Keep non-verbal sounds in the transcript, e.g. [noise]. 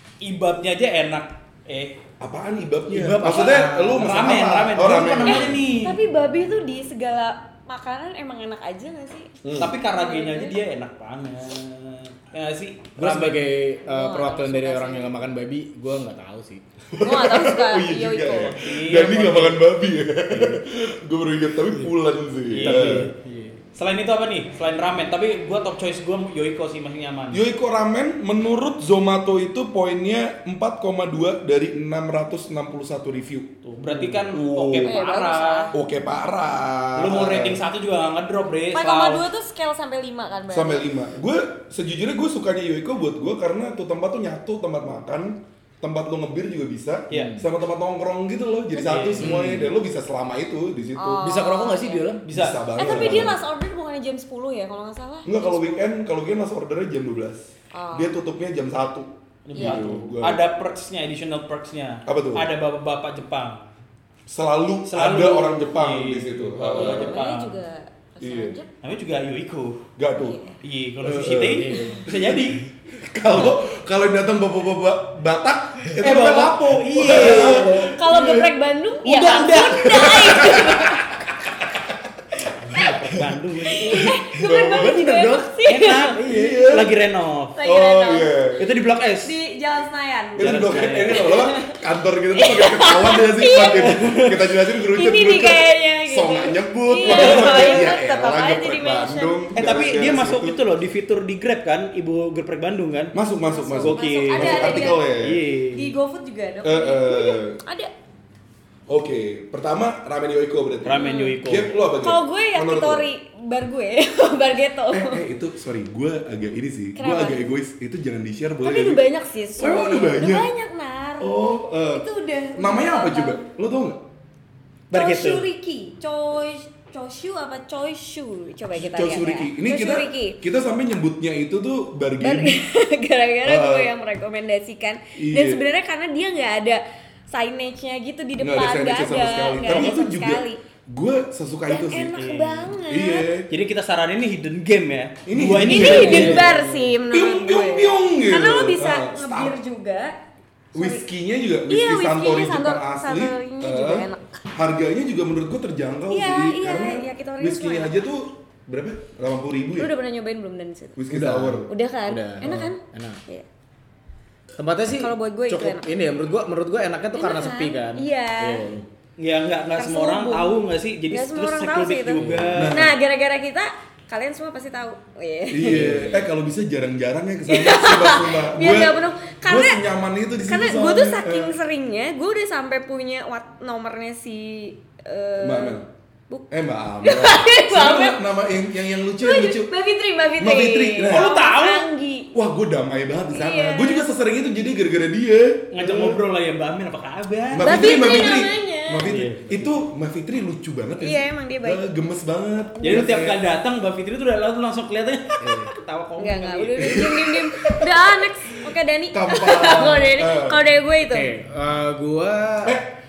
ibabnya aja enak. Eh, apaan ibabnya? Ibab Maksudnya apaan? lu mesen ramen, apa? ramen. Oh, Gua lupa ramen. namanya nih. Eh, Tapi babi tuh di segala makanan emang enak aja gak sih? Hmm. Tapi karagenya aja dia enak banget. Ya nggak sih? Gue Ramen. sebagai uh, Gua nggak perwakilan tahu dari suka orang sih. yang nggak makan babi, gue nggak tahu sih. Gue gak tau [laughs] suka Oh iya juga Yoiko. ya. Iya, Dan dia Pak. gak makan babi ya. [laughs] Gue baru ingat tapi pulen sih. Iya. Eh. Selain itu apa nih? Selain ramen, tapi gua top choice gua Yoiko sih masih nyaman. Yoiko Ramen menurut Zomato itu poinnya 4,2 dari 661 review. Tuh, berarti kan Wow. oke Eh, Ah. bagus lah. parah. Oke parah. Lu mau rating satu juga nggak ngedrop, Bre. 4,2 tuh scale sampai 5 kan berarti? sampai 5. Gue sejujurnya gue sukanya Yoiko buat gue karena tuh tempat tuh nyatu, tempat makan, tempat lu ngebir juga bisa, Iya. sama tempat nongkrong gitu loh. Jadi Iya. satu semuanya dan lu bisa selama itu di situ. Oh. Bisa kerokok nggak sih di dalam? Bisa. banget. Eh tapi dia last order bukannya jam 10 ya kalau nggak salah? Enggak kalau weekend, kalau weekend mas ordernya jam 12. Oh. Dia tutupnya jam 1. Ini Iya. Gitu, satu. gua- Ada perks-nya, additional perks-nya. Apa tuh? Ada bapak-bapak Jepang. selalu, Selalu. ada orang Jepang Iya. di situ. Iya. Uh, Jepang. Namanya juga Iya. restoran Jepang. Namanya juga Yoiko. Gak tuh. Iya, kalau Eh, sushi eh, teh iya. bisa jadi. Kalau kalau yang datang bapak-bapak Batak, itu Eh, udah bapak- lapo. iya. Kalau Iya. geprek Bandung ya Udah, kan? udah. Bandung. Geprek Bandung juga Bener enak dong. sih. Enak. Iya. iya. Lagi renov. Lagi Oh renov. iya. Itu di Blok S. Di Jalan Senayan. Itu Jarang blok saya. ini lama-lama kantor gitu tuh pakai ketahuan ya sih makin kita jelasin kerucut Iya. Ini nih kayaknya gitu. Sok nggak nyebut. Iya, padahal sok makin, nyebut, tetap elah, aja geprek di mention. Bandung, Eh tapi gara-gara dia masuk Iya, situ. itu loh di fitur di Grab kan, Ibu Geprek Bandung kan? Masuk masuk masuk. Oke. Masuk, Ada Masuk ada artikel di- ya. Iya. Di GoFood juga ada. Iya, Eh, eh. Ada. Oke, pertama ramen yoiko berarti. Ramen Yoiko. Gap lo apa Gap? Kalau gue ya Menurut lo? Kitori, bar gue, [laughs] bar ghetto. eh, eh itu sorry gue agak ini sih gue Kenapa? agak egois itu jangan di share boleh Tapi udah gak sih? banyak sih. Oh, emang udah banyak? Udah banyak, Nar. oh eh, Itu udah. namanya apa udah coba tahu. lo tau nggak Bar gitu. ghetto. Choshuriki. Choi Choshu apa Choishu? Coba kita lihat. Chosuriki ya. ini kita Choshuriki. kita sampai nyebutnya itu tuh Dan bargain [laughs] gara-gara Ah. gue yang merekomendasikan dan Iya. sebenarnya karena dia nggak ada signage-nya gitu di depan nggak ada nggak sandwich ada sama sekali nggak tapi ada itu sama juga sekali gue sesuka Dan itu sih enak Iya. banget iya Jadi kita saranin ini hidden game ya. Ini Dua hidden ini game. ini Iya. hidden hidden game. bar sih menurut Piung, piung, gue. piung gitu. karena lo bisa Ah, ngebir stop. juga Whiskinya juga, Iya, whisky whisky-nya Santori Santor- Jepang asli. Santorinya juga Eh, enak. Harganya juga menurut gue terjangkau Iya, sih, iya, karena iya, kita orangnya whiskynya semua aja tuh berapa? 80 ribu lo ya? udah pernah nyobain belum dan situ Whisky Udah. sour. udah kan Udah. enak kan Enak. Iya. Tempatnya sih Kalau buat gue itu cukup enak. ini ya menurut gue menurut gue enaknya tuh Enak karena kan? sepi kan. Iya. Iya. Ya nggak nggak semua orang Terselubung. tahu nggak sih? Jadi Nggak semua terus orang tahu sih secret itu. juga. nah gara-gara kita kalian semua pasti tahu Iya. Iya, eh kalau bisa jarang-jarang ya [laughs] kesana Sumpah-sumpah Biar Gua- Iya, nggak penuh. gua Karena- senyaman itu di situ karena gue tuh soalnya. saking Eh, seringnya gue udah sampai punya wat nomornya si eh, Mbak Amel Buk- Eh [laughs] Mbak Amel Siapa Amel. Nama yang, yang, yang lucu, yang Mbak lucu Fitri, Mbak Fitri. Mbak Iya, Fitri, nah. Oh, lu tahu? Anggi. Wah gue damai banget di sana. Iya. Gue juga sesering itu jadi gara-gara dia. Ngajak ngobrol lah ya Mbak Amin apa kabar? Iya. Mbak Mbak Fitri, Mbak Fitri Fitri. namanya. Mbak Fitri. Iya. Itu Mbak Fitri lucu banget ya. Iya, sih? emang dia baik. Eh, gemes banget. Jadi lu tiap Biasanya. kali datang Mbak Fitri tuh udah langsung langsung kelihatannya Iya. [laughs] ketawa komik. Enggak, enggak, kali udah, ya. udah, diem, diem, diem Udah, [laughs] ah, next Oke, Dani [laughs] Tampar. Kalau dari, Eh. kalau dari gue itu Oke, eh, gua Eh,